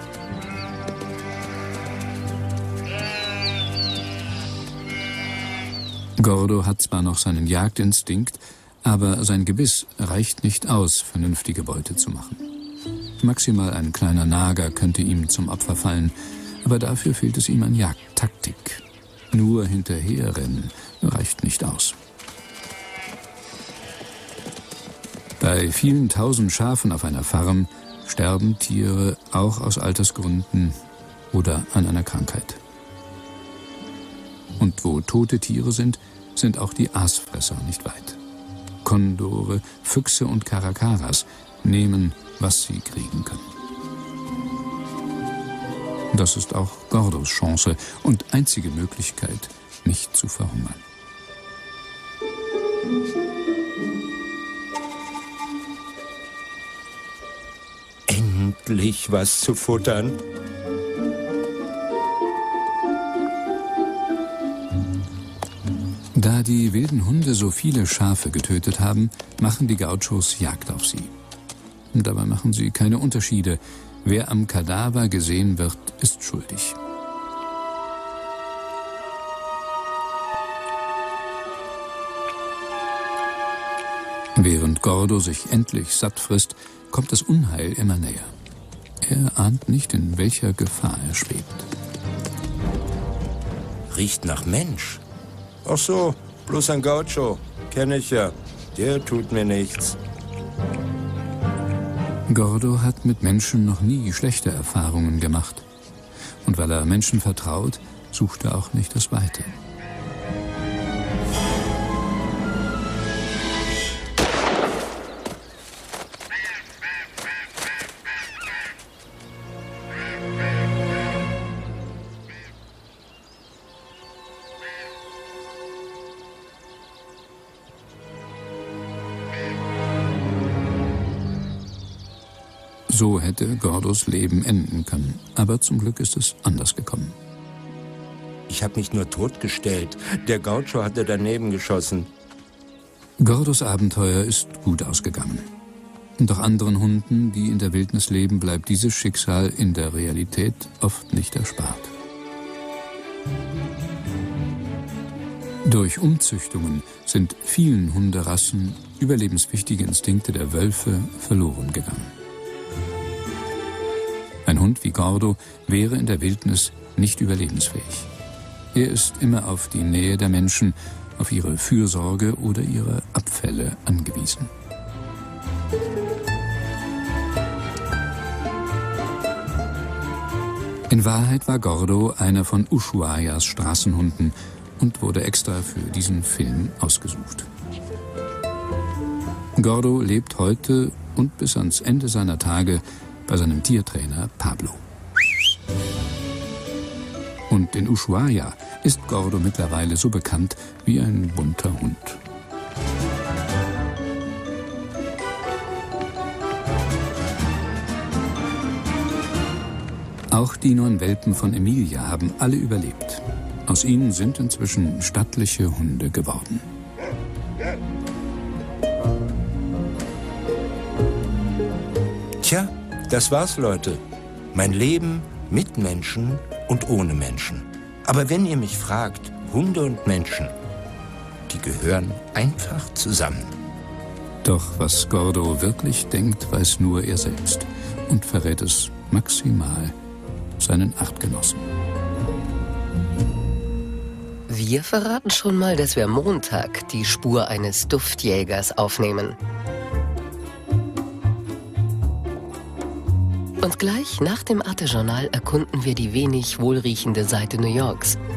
Gordo hat zwar noch seinen Jagdinstinkt, aber sein Gebiss reicht nicht aus, vernünftige Beute zu machen. Maximal ein kleiner Nager könnte ihm zum Opfer fallen, aber dafür fehlt es ihm an Jagdtaktik. Nur hinterherrennen reicht nicht aus. Bei vielen tausend Schafen auf einer Farm sterben Tiere auch aus Altersgründen oder an einer Krankheit. Und wo tote Tiere sind, sind auch die Aasfresser nicht weit. Kondore, Füchse und Karakaras nehmen, was sie kriegen können. Das ist auch Gordos Chance und einzige Möglichkeit, nicht zu verhungern. Endlich was zu futtern. Da die wilden Hunde so viele Schafe getötet haben, machen die Gauchos Jagd auf sie. Dabei machen sie keine Unterschiede. Wer am Kadaver gesehen wird, ist schuldig. Während Gordo sich endlich satt frisst, kommt das Unheil immer näher. Er ahnt nicht, in welcher Gefahr er schwebt. Riecht nach Mensch. Ach so, bloß ein Gaucho. Kenne ich ja. Der tut mir nichts. Gordo hat mit Menschen noch nie schlechte Erfahrungen gemacht. Und weil er Menschen vertraut, sucht er auch nicht das Weite. So hätte Gordos Leben enden können. Aber zum Glück ist es anders gekommen. Ich habe mich nur totgestellt. Der Gaucho hatte daneben geschossen. Gordos Abenteuer ist gut ausgegangen. Doch anderen Hunden, die in der Wildnis leben, bleibt dieses Schicksal in der Realität oft nicht erspart. Durch Umzüchtungen sind vielen Hunderassen überlebenswichtige Instinkte der Wölfe verloren gegangen. Hund wie Gordo wäre in der Wildnis nicht überlebensfähig. Er ist immer auf die Nähe der Menschen, auf ihre Fürsorge oder ihre Abfälle angewiesen. In Wahrheit war Gordo einer von Ushuaias Straßenhunden und wurde extra für diesen Film ausgesucht. Gordo lebt heute und bis ans Ende seiner Tage bei seinem Tiertrainer Pablo. Und in Ushuaia ist Gordo mittlerweile so bekannt wie ein bunter Hund. Auch die neun Welpen von Emilia haben alle überlebt. Aus ihnen sind inzwischen stattliche Hunde geworden. Das war's, Leute. Mein Leben mit Menschen und ohne Menschen. Aber wenn ihr mich fragt, Hunde und Menschen, die gehören einfach zusammen. Doch was Gordo wirklich denkt, weiß nur er selbst und verrät es maximal seinen Achtgenossen. Wir verraten schon mal, dass wir Montag die Spur eines Duftjägers aufnehmen. Und gleich nach dem Arte-Journal erkunden wir die wenig wohlriechende Seite New Yorks.